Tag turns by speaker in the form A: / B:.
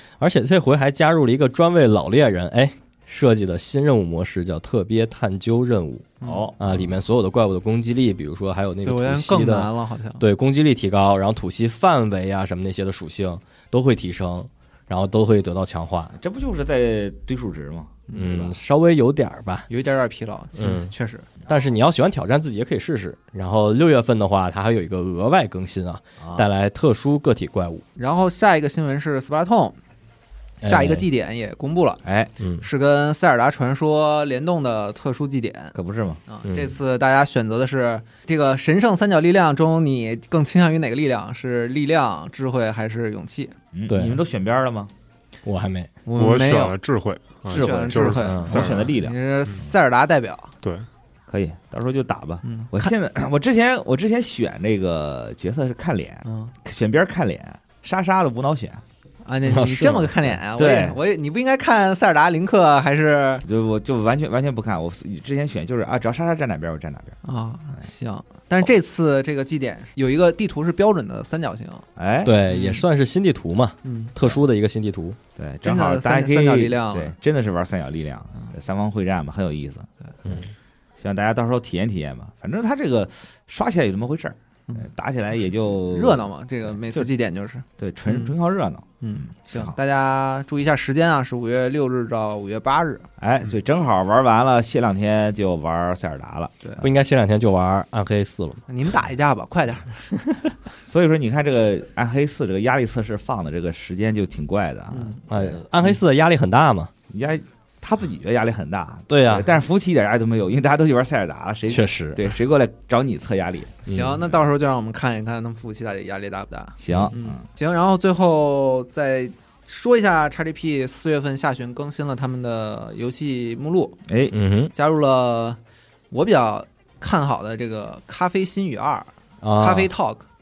A: 而且这回还加入了一个专为老猎人哎设计的新任务模式，叫特别探究任务
B: 哦
A: 啊，里面所有的怪物的攻击力，比如说还有那
C: 对
A: 个
C: 我觉
A: 吐
C: 得
A: 息
C: 更
A: 的，
C: 难了，好像，
A: 对攻击力提高，然后吐息范围啊什么那些的属性都会提升，然后都会得到强化。
B: 这不就是在堆数值吗？对吧
A: 嗯，稍微有点儿吧，
C: 有一点点疲劳，
A: 嗯
C: 确实，
A: 但是你要喜欢挑战自己也可以试试。然后六月份的话，它还有一个额外更新啊，带
B: 但
A: 来特殊个体怪物。
C: 然后下一个新闻是 Splatoon，
A: 哎
C: 下一个祭典也公布了，
B: 哎，
A: 嗯
C: 是跟塞尔达传说联动的特殊祭典
B: 可不是吗？
C: 啊
A: 嗯。
C: 这次大家选择的是这个神圣三角力量中，你更倾向于哪个力量？是力量、智慧还是勇气？
B: 嗯
A: 对
B: 你们都选边了吗？
A: 我还没，
D: 我
C: 没
D: 选
C: 有
D: 了，智慧，啊
C: 智慧
D: 就
C: 智
D: 是
C: 慧
D: 塞尔达
B: 我选的力量
C: 你，是塞尔达代表，
D: 对，
B: 可以，到时候就打吧。
C: 嗯，
B: 我现在 我之前我之前选这个角色是看脸，
C: 嗯
B: 选边看脸，莎莎的无脑选，
C: 啊，你
A: 啊
C: 你
A: 是
C: 这
A: 吗
C: 么个看脸啊？
B: 对
C: 我也我也你不应该看塞尔达林克还是
B: 就我就完全完全不看，我之前选就是啊，只要莎莎站哪边我站哪边。
C: 啊？行，但是这次这个祭典有一个地图是标准的三角形，
B: 哎，
A: 对，
C: 嗯
A: 也算是新地图嘛，
C: 嗯，
A: 特殊的一个新地图。
B: 对，
C: 真
B: 正
C: 的
B: 好大
C: 三
B: 家可以
C: 三角力量
B: 对，真的是玩三角力量，嗯三方会战嘛，很有意思。
A: 嗯，
B: 希望大家到时候体验体验吧。反正他这个刷起来有这么回事儿，呃
C: 嗯
B: 打起来也就
C: 热，闹嘛，这个
B: 对
C: 每
B: 就
C: 次祭典就是，
B: 对，纯
C: 嗯
B: 纯靠热闹。
C: 嗯，行
B: 挺好，
C: 大家注意一下时间啊，是五月六日到五月八日，
B: 哎，对，正好玩完了，歇两天就玩塞尔达了。
C: 啊
A: 不应该歇两天就玩暗黑四了吗？
C: 你们打一架吧，快点儿，
B: 所以说，你看这个《暗黑四》这个压力测试放的这个时间就挺怪的啊。
C: 嗯
A: 哎，暗黑四的压力很大嘛。
B: 压他自己觉得压力很大，啊
A: 对呀
B: 但是服务器一点压力都没有，因为大家都去玩塞尔达了，谁
A: 确实，
B: 对谁过来找你测压力？
C: 行，那到时候就让我们看一看他们服务器到底压力大不大，
B: 行，
C: 嗯，行，然后最后再说一下 XGP 四月份下旬更新了他们的游戏目录，
B: 哎，
A: 嗯
C: 加入了我比较看好的这个《咖啡心语二》
A: 哼，啊哎
C: 咖啡 Talk），